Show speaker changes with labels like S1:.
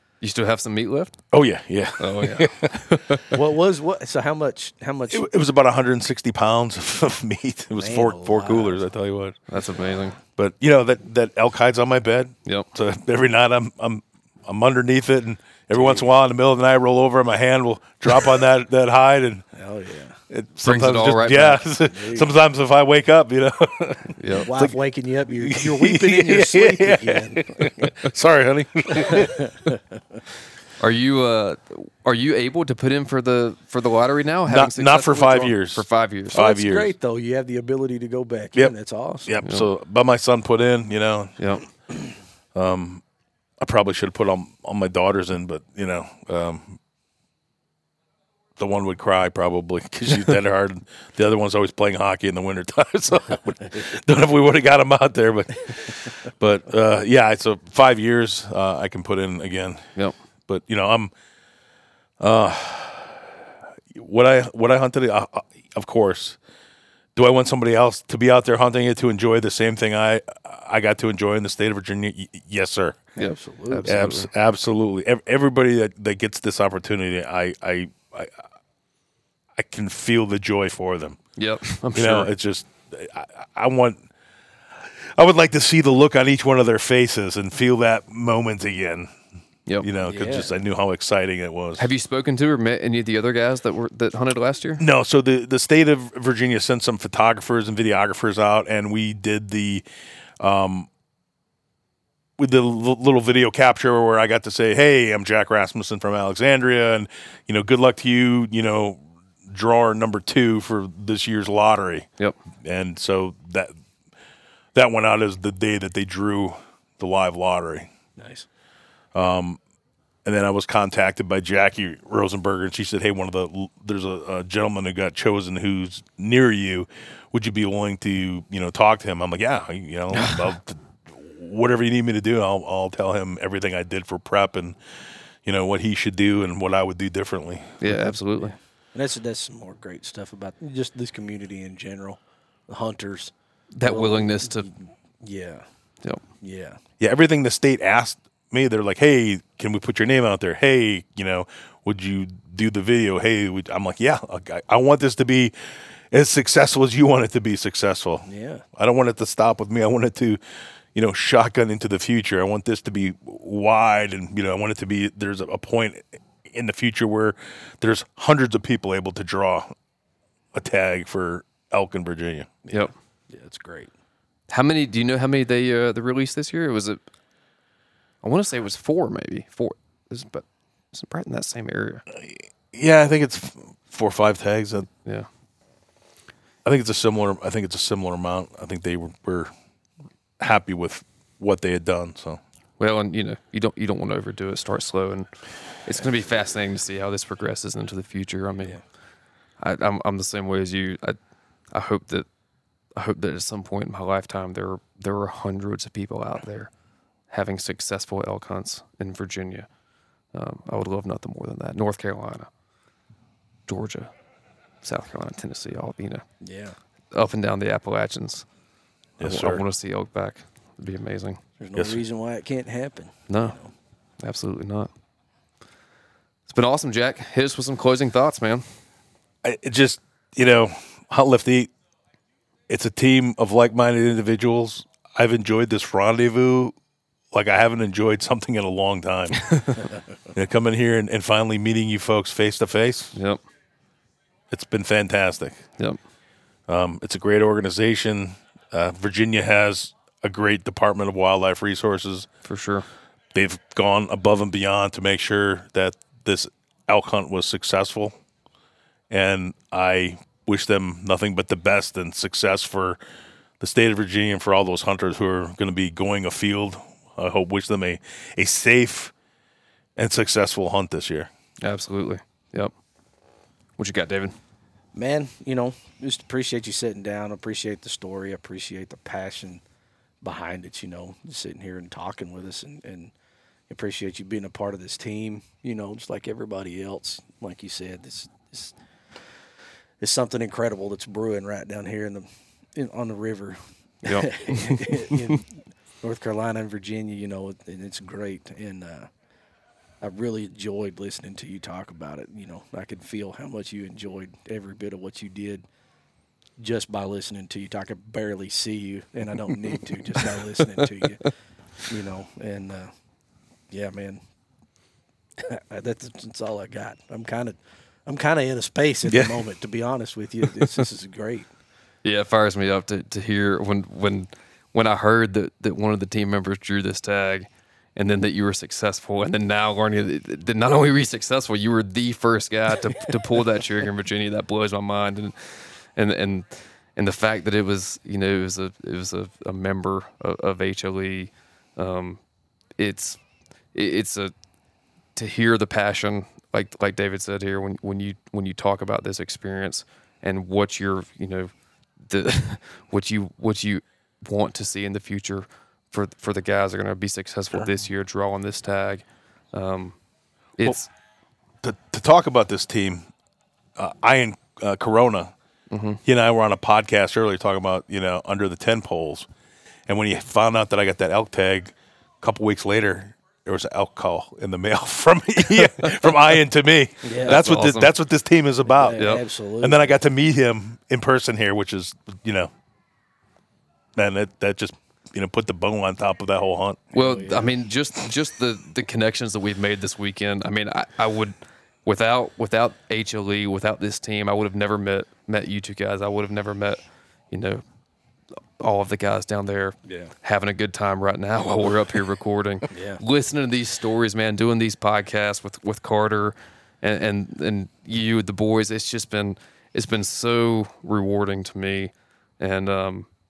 S1: You still have some meat left?
S2: Oh yeah, yeah.
S1: Oh yeah.
S3: what was what? So how much? How much?
S2: It, it was about 160 pounds of meat. It was
S3: Man
S2: four four coolers. I tell you what.
S1: That's amazing.
S2: But you know that that elk hides on my bed.
S1: Yep.
S2: So every night I'm I'm I'm underneath it, and every once in a while in the middle of the night I roll over, and my hand will drop on that that hide, and
S3: oh yeah.
S2: it
S1: Brings it
S2: sometimes
S1: all
S2: just,
S1: right
S2: yeah.
S1: back.
S2: sometimes if I wake up, you know,
S1: Yep.
S3: wife waking you up, you're, you're weeping in your sleep again.
S2: sorry, honey.
S1: Are you uh are you able to put in for the for the lottery now?
S2: Not- not for five
S1: drawn-
S2: years.
S1: For five years.
S2: Five
S3: That's
S2: years.
S3: great though. You have the ability to go back
S2: Yep.
S3: in. That's awesome.
S2: Yep. So, but my son put in, you know,
S1: Yep.
S2: I probably should have put all, all my daughters in, but you know, um, the one would cry probably because she's dead hard. The other one's always playing hockey in the wintertime. So I would, don't know if we would have got him out there, but but uh, yeah, it's a five years uh, I can put in again.
S1: Yep.
S2: But you know, I'm uh, what I what I hunted. Uh, uh, of course, do I want somebody else to be out there hunting it to enjoy the same thing I I got to enjoy in the state of Virginia? Y- yes, sir.
S1: Yep.
S3: Absolutely.
S2: Abs- absolutely. Ev- Everybody that, that gets this opportunity, I, I, I, I can feel the joy for them.
S1: Yep. I'm
S2: You
S1: sure.
S2: know, it's just, I, I want, I would like to see the look on each one of their faces and feel that moment again.
S1: yep.
S2: You know, because
S3: Yeah.
S2: just I knew how exciting it was.
S1: Have you spoken to or met any of the other guys that were that hunted last year?
S2: No, so the the state of Virginia sent some photographers and videographers out, and we did the, um, with the l- little video capture where I got to say, "Hey, I'm Jack Rasmussen from Alexandria, and you know, good luck to you. You know, drawer number two for this year's lottery."
S1: Yep.
S2: And so that that went out as the day that they drew the live lottery.
S3: Nice.
S2: Um, and then I was contacted by Jackie Rosenberger, and she said, "Hey, one of the there's a, a gentleman who got chosen who's near you. Would you be willing to, you know, talk to him?" I'm like, "Yeah, you know, I'll, whatever you need me to do, I'll I'll tell him everything I did for prep and you know what he should do and what I would do differently."
S1: Yeah, absolutely.
S3: And that's that's some more great stuff about just this community in general. The hunters.
S1: That
S3: Well,
S1: willingness to
S3: Yeah.
S1: yep.
S3: Yeah.
S2: Yeah, everything the state asked me, they're like, "Hey, can we put your name out there? Hey, you know, would you do the video? Hey, would, I'm like, yeah, I, I want this to be as successful as you want it to be successful.
S3: Yeah.
S2: I don't want it to stop with me. I want it to, you know, shotgun into the future. I want this to be wide, and you know, I want it to be. There's a point in the future where there's hundreds of people able to draw a tag for elk in Virginia.
S1: Yep.
S3: Yeah, it's great.
S1: How many do you know how many they uh they released this year? It was it I want to say it was four maybe. Four. This is but it's right in that same area.
S2: Yeah, I think it's four or five tags. Uh,
S1: Yeah.
S2: I think it's a similar. I think it's a similar amount. I think they were, were happy with what they had done. So
S1: Well, and you know, you don't you don't want to overdo it. Start slow, and it's going to be fascinating to see how this progresses into the future. I mean,
S3: Yeah.
S1: I, I'm I'm the same way as you. I I hope that I hope that at some point in my lifetime there are, there are hundreds of people out there having successful elk hunts in Virginia. Um, I would love nothing more than that. North Carolina, Georgia, South Carolina, Tennessee, all you know,
S3: Yeah.
S1: up and down the Appalachians.
S2: Yes,
S1: I,
S2: sir.
S1: want to see elk back. It'd be amazing.
S3: There's no
S2: Yes,
S3: reason why it can't happen.
S1: No, absolutely not. It's been awesome, Jack. Hit us with some closing thoughts, man.
S2: I, it just you know, Hunt Lift Eat. It's a team of like-minded individuals. I've enjoyed this rendezvous like I haven't enjoyed something in a long time. you know, coming here and, and finally meeting you folks face to face,
S1: Yep.
S2: It's been fantastic.
S1: Yep.
S2: Um, it's a great organization. Uh, Virginia has a great Department of Wildlife Resources.
S1: For sure.
S2: They've gone above and beyond to make sure that this elk hunt was successful. And I wish them nothing but the best and success for the state of Virginia and for all those hunters who are going to be going afield. I hope wish them a, a safe and successful hunt this year.
S1: Absolutely. Yep. What you got, David?
S3: Man, you know, just appreciate you sitting down. Appreciate the story. Appreciate the passion behind it. You know, just sitting here and talking with us, and, and appreciate you being a part of this team. You know, just like everybody else. Like you said, this this is something incredible that's brewing right down here in the in, on the river
S1: Yep.
S3: in North Carolina and Virginia. You know, and it's great. And uh, I really enjoyed listening to you talk about it. You know, I could feel how much you enjoyed every bit of what you did just by listening to you. talk. I could barely see you, and I don't need to just by listening to you. You know, and uh, yeah, man, that's, that's all I got. I'm kind of. I'm kind of in a space at
S2: Yeah.
S3: the moment, to be honest with you. This, this is great.
S1: Yeah, it fires me up to, to hear when when when I heard that, that one of the team members drew this tag and then that you were successful and then now learning that, not only were you successful, you were the first guy to, to pull that trigger in Virginia. That blows my mind and and and and the fact that it was you know it was a it was a, a member of, of HLE, um, it's it- it's a to hear the passion like like David said here when when you when you talk about this experience and what you're you know the what you what you want to see in the future for for the guys that are going to be successful this year drawing this tag um it's
S2: to, to talk about this team, uh, Ian uh, Corona, he and I were on a podcast earlier talking about you know under the ten poles, and when he found out that I got that elk tag, a couple weeks later there was an elk call in the mail from from Ian to me.
S3: Yeah.
S2: that's,
S1: That's
S2: what this that's what this team is about.
S3: Yeah,
S1: Yep.
S3: Absolutely.
S2: And then I got to meet him in person here, which is you know, man, that that just you know put the bow on top of that whole hunt.
S1: Well, I mean, just just the the connections that we've made this weekend. I mean, I, I would without without HLE, without this team, I would have never met met you two guys. I would have never met, you know, all of the guys down there
S3: Yeah.
S1: having a good time right now while we're up here recording.
S3: Yeah.
S1: Listening to these stories, man, doing these podcasts with with Carter and and and you the boys, it's just been it's been so rewarding to me. And um